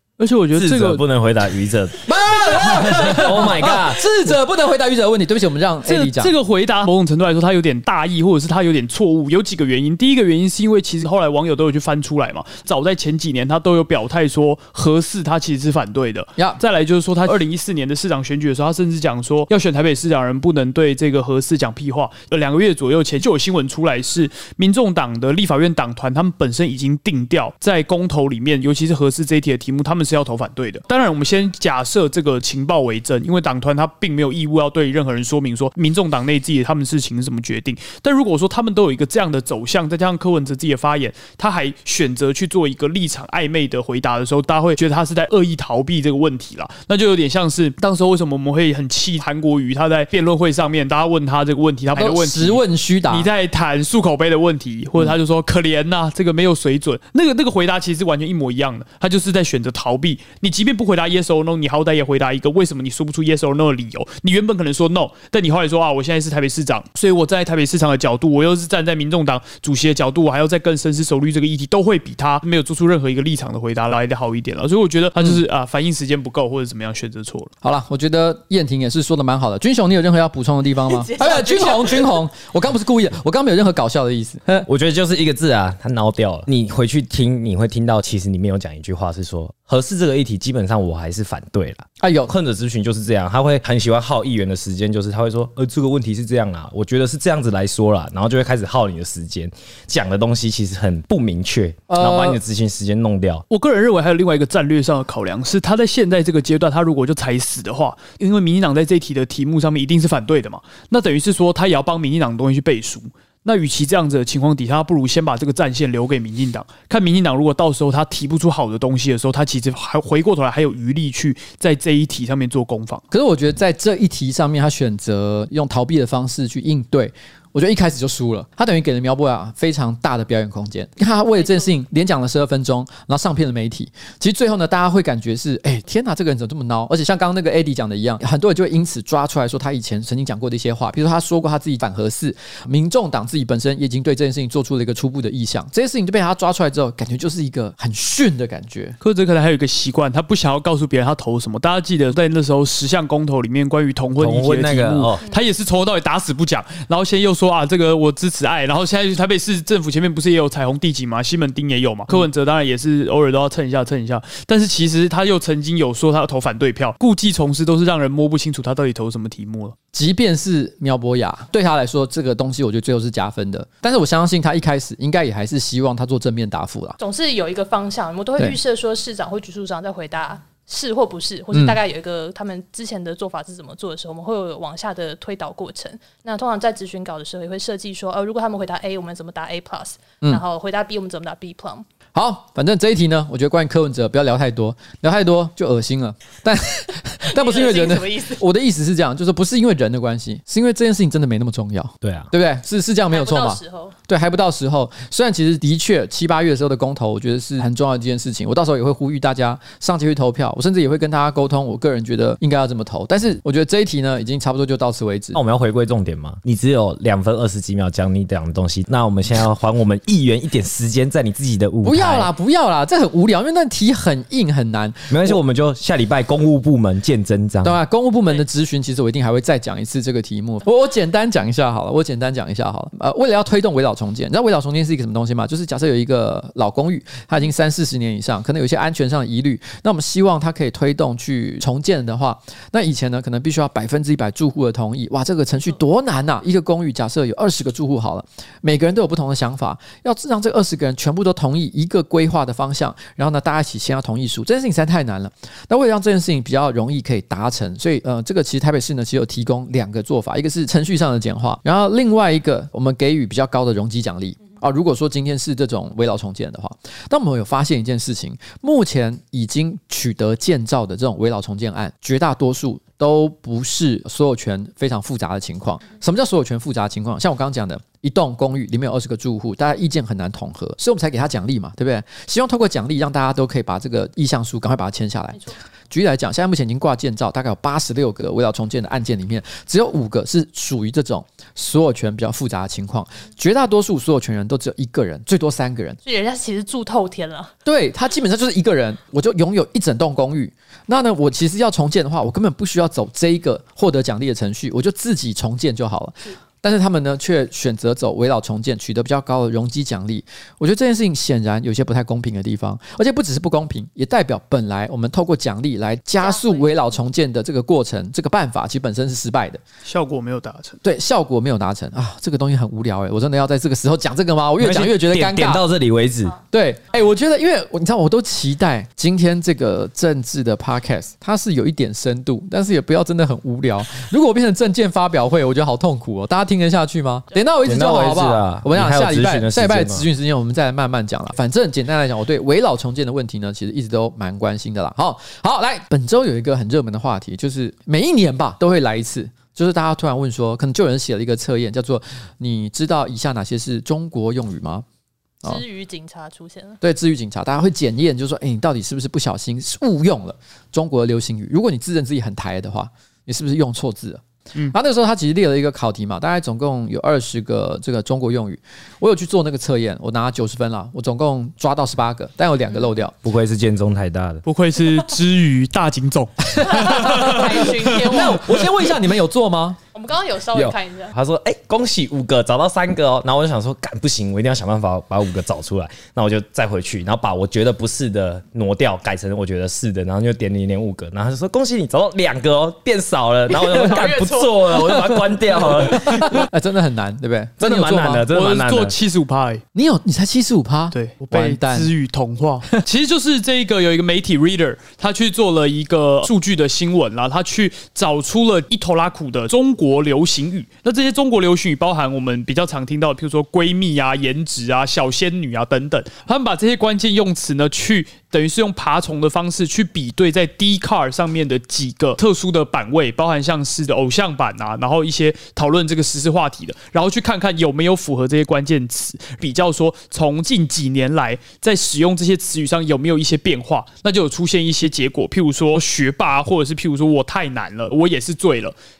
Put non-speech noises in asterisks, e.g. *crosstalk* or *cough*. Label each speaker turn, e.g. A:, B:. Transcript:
A: 而且我觉得这个
B: 不能回答愚者。*laughs* *laughs* Oh my god！
C: 智者不能回答愚者的问题。对不起，我们让 AD 讲。
A: 这个回答某种程度来说，他有点大意，或者是他有点错误。有几个原因。第一个原因是因为其实后来网友都有去翻出来嘛，早在前几年他都有表态说何适他其实是反对的。
C: 呀，
A: 再来就是说他二零一四年的市长选举的时候，他甚至讲说要选台北市长人不能对这个何适讲屁话。呃，两个月左右前就有新闻出来，是民众党的立法院党团他们本身已经定调在公投里面，尤其是何适这一题的题目，他们是要投反对的。当然，我们先假设这个情报为证，因为党团他并没有义务要对任何人说明说民众党内自己他们事情是怎么决定。但如果说他们都有一个这样的走向，再加上柯文哲自己的发言，他还选择去做一个立场暧昧的回答的时候，大家会觉得他是在恶意逃避这个问题了。那就有点像是当时候为什么我们会很气韩国瑜，他在辩论会上面，大家问他这个问题，他没有问题，
C: 实问虚答，
A: 你在谈漱口杯的问题，或者他就说可怜呐，这个没有水准。那个那个回答其实是完全一模一样的，他就是在选择逃避。你即便不回答 yes or no，你好歹也回答一个为什么你说不出 yes or no 的理由。你原本可能说 no，但你后来说啊，我现在是台北市长，所以我站在台北市长的角度，我又是站在民众党主席的角度，我还要再更深思熟虑这个议题，都会比他没有做出任何一个立场的回答来的好一点了。所以我觉得他就是啊，反应时间不够或者怎么样选择错了。
C: 好了，我觉得燕婷也是说的蛮好的。军雄，你有任何要补充的地方吗？*laughs* *laughs* 哎呀，军雄，军红，我刚不是故意的，我刚没有任何搞笑的意思。*laughs*
B: 我觉得就是一个字啊，他孬掉了。你回去听，你会听到其实里面有讲一句话是说。合适这个议题，基本上我还是反对了。
C: 哎呦，
B: 柯文哲质询就是这样，他会很喜欢耗议员的时间，就是他会说，呃，这个问题是这样啊，我觉得是这样子来说啦，然后就会开始耗你的时间，讲的东西其实很不明确，然后把你的咨询时间弄掉。
A: 我个人认为还有另外一个战略上的考量是，他在现在这个阶段，他如果就踩死的话，因为民进党在这一题的题目上面一定是反对的嘛，那等于是说他也要帮民进党的东西去背书。那与其这样子的情况底下，不如先把这个战线留给民进党，看民进党如果到时候他提不出好的东西的时候，他其实还回过头来还有余力去在这一题上面做攻防。
C: 可是我觉得在这一题上面，他选择用逃避的方式去应对。我觉得一开始就输了，他等于给了苗博雅非常大的表演空间。他为了这件事情连讲了十二分钟，然后上片了媒体。其实最后呢，大家会感觉是，哎，天哪，这个人怎么这么孬？而且像刚刚那个 AD 讲的一样，*laughs* 很多人就会因此抓出来说他以前曾经讲过的一些话，比如说他说过他自己反核四，民众党自己本身也已经对这件事情做出了一个初步的意向。这些事情就被他抓出来之后，感觉就是一个很逊的感觉。
A: 柯哲可能还有一个习惯，他不想要告诉别人他投什么。大家记得在那时候十项公投里面关于同婚议题的题目，哦、他也是从头到尾打死不讲，然后先又说啊，这个我。支持爱，然后现在台北市政府前面不是也有彩虹地景吗？西门町也有嘛。柯文哲当然也是偶尔都要蹭一下蹭一下，但是其实他又曾经有说他要投反对票，故技重施都是让人摸不清楚他到底投什么题目了。
C: 即便是苗博雅对他来说，这个东西我觉得最后是加分的，但是我相信他一开始应该也还是希望他做正面答复啦。
D: 总是有一个方向，我们都会预设说市长或局处长在回答。是或不是，或是大概有一个他们之前的做法是怎么做的时候，我们会有往下的推导过程。那通常在咨询稿的时候，也会设计说，呃，如果他们回答 A，我们怎么答 A plus，然后回答 B，我们怎么答 B plus。
C: 好，反正这一题呢，我觉得关于柯文哲不要聊太多，聊太多就恶心了。但 *laughs* 但不是因为人的，我的意思是这样，就是不是因为人的关系，是因为这件事情真的没那么重要。*laughs*
B: 对啊，
C: 对不对？是是这样没有错嘛？对，还不到时候。虽然其实的确七八月的时候的公投，我觉得是很重要的一件事情。我到时候也会呼吁大家上街去投票，我甚至也会跟大家沟通。我个人觉得应该要这么投。但是我觉得这一题呢，已经差不多就到此为止。
B: 那我们要回归重点吗？你只有两分二十几秒讲你讲的东西，那我们现在要还我们议员一点时间，在你自己的舞台。
C: 不要啦，不要啦，这很无聊，因为那题很硬很难。
B: 没关系，我们就下礼拜公务部门见真章。
C: 对吧？公务部门的咨询，其实我一定还会再讲一次这个题目。我我简单讲一下好了，我简单讲一下好了。呃，为了要推动围岛重建，你知道围岛重建是一个什么东西吗？就是假设有一个老公寓，它已经三四十年以上，可能有一些安全上的疑虑，那我们希望它可以推动去重建的话，那以前呢，可能必须要百分之一百住户的同意。哇，这个程序多难呐！一个公寓假设有二十个住户好了，每个人都有不同的想法，要让这二十个人全部都同意一个规划的方向，然后呢，大家一起签下同意书，这件事情实在太难了。那为了让这件事情比较容易可以达成，所以呃，这个其实台北市呢，其实有提供两个做法，一个是程序上的简化，然后另外一个我们给予比较高的容积奖励。啊，如果说今天是这种危老重建的话，那我们有发现一件事情，目前已经取得建造的这种危老重建案，绝大多数都不是所有权非常复杂的情况。什么叫所有权复杂情况？像我刚刚讲的，一栋公寓里面有二十个住户，大家意见很难统合，所以我们才给他奖励嘛，对不对？希望透过奖励让大家都可以把这个意向书赶快把它签下来。举例来讲，现在目前已经挂建造，大概有八十六个围绕重建的案件里面，只有五个是属于这种所有权比较复杂的情况。绝大多数所有权人都只有一个人，最多三个人。
D: 所以人家其实住透天了。
C: 对，他基本上就是一个人，我就拥有一整栋公寓。那呢，我其实要重建的话，我根本不需要走这一个获得奖励的程序，我就自己重建就好了。但是他们呢，却选择走围绕重建，取得比较高的容积奖励。我觉得这件事情显然有些不太公平的地方，而且不只是不公平，也代表本来我们透过奖励来加速围绕重建的这个过程，这个办法其实本身是失败的，
A: 效果没有达成。
C: 对，效果没有达成啊！这个东西很无聊诶，我真的要在这个时候讲这个吗？我越讲越觉得尴尬。
B: 点到这里为止。
C: 对，哎，我觉得，因为你知道，我都期待今天这个政治的 podcast，它是有一点深度，但是也不要真的很无聊。如果我变成政见发表会，我觉得好痛苦哦，大家听。听得下去吗？点到为止就好，好不好？我们讲下礼拜下礼拜的资讯时间，我们再来慢慢讲了。反正简单来讲，我对围老重建的问题呢，其实一直都蛮关心的啦。好，好，来，本周有一个很热门的话题，就是每一年吧都会来一次，就是大家突然问说，可能就有人写了一个测验，叫做“你知道以下哪些是中国用语吗？”
D: 至于警察出现了，
C: 对，至于警察，大家会检验，就是说，哎，你到底是不是不小心误用了中国的流行语？如果你自认自己很台的话，你是不是用错字了？嗯，然后那个时候他其实列了一个考题嘛，大概总共有二十个这个中国用语，我有去做那个测验，我拿九十分了，我总共抓到十八个，但有两个漏掉，
B: 不愧是建中台大的，
A: 不愧是支语大警总。
C: 那我先问一下，你们有做吗？
D: 我们刚刚有稍微看一下，
B: 他说：“哎、欸，恭喜五个找到三个哦。”然后我就想说：“干不行，我一定要想办法把五个找出来。”那我就再回去，然后把我觉得不是的挪掉，改成我觉得是的，然后就点零点五个。然后他就说：“恭喜你找到两个哦，变少了。”然后我就说：“干不错了，我就把它关掉了。*laughs* ”
C: 哎，真的很难，对不对？
B: 真的蛮难的，真的蛮难的。
A: 我做七十五趴，
C: 你有？你才七十五趴？
A: 对，我被词语同化。*laughs* 其实就是这个有一个媒体 reader，他去做了一个数据的新闻，然后他去找出了一头拉苦的中国流行语。那这些中国流行语包含我们比较常听到的，譬如说闺蜜啊、颜值啊、小仙女啊等等。他们把这些关键用词呢，去等于是用爬虫的方式去比对在 Dcard 上面的几个特殊的版位，包含像是的偶像样板啊，然后一些讨论这个时事话题的，然后去看看有没有符合这些关键词，比较说从近几年来在使用这些词语上有没有一些变化，那就有出现一些结果，譬如说学霸，或者是譬如说我太难了，我也是醉了。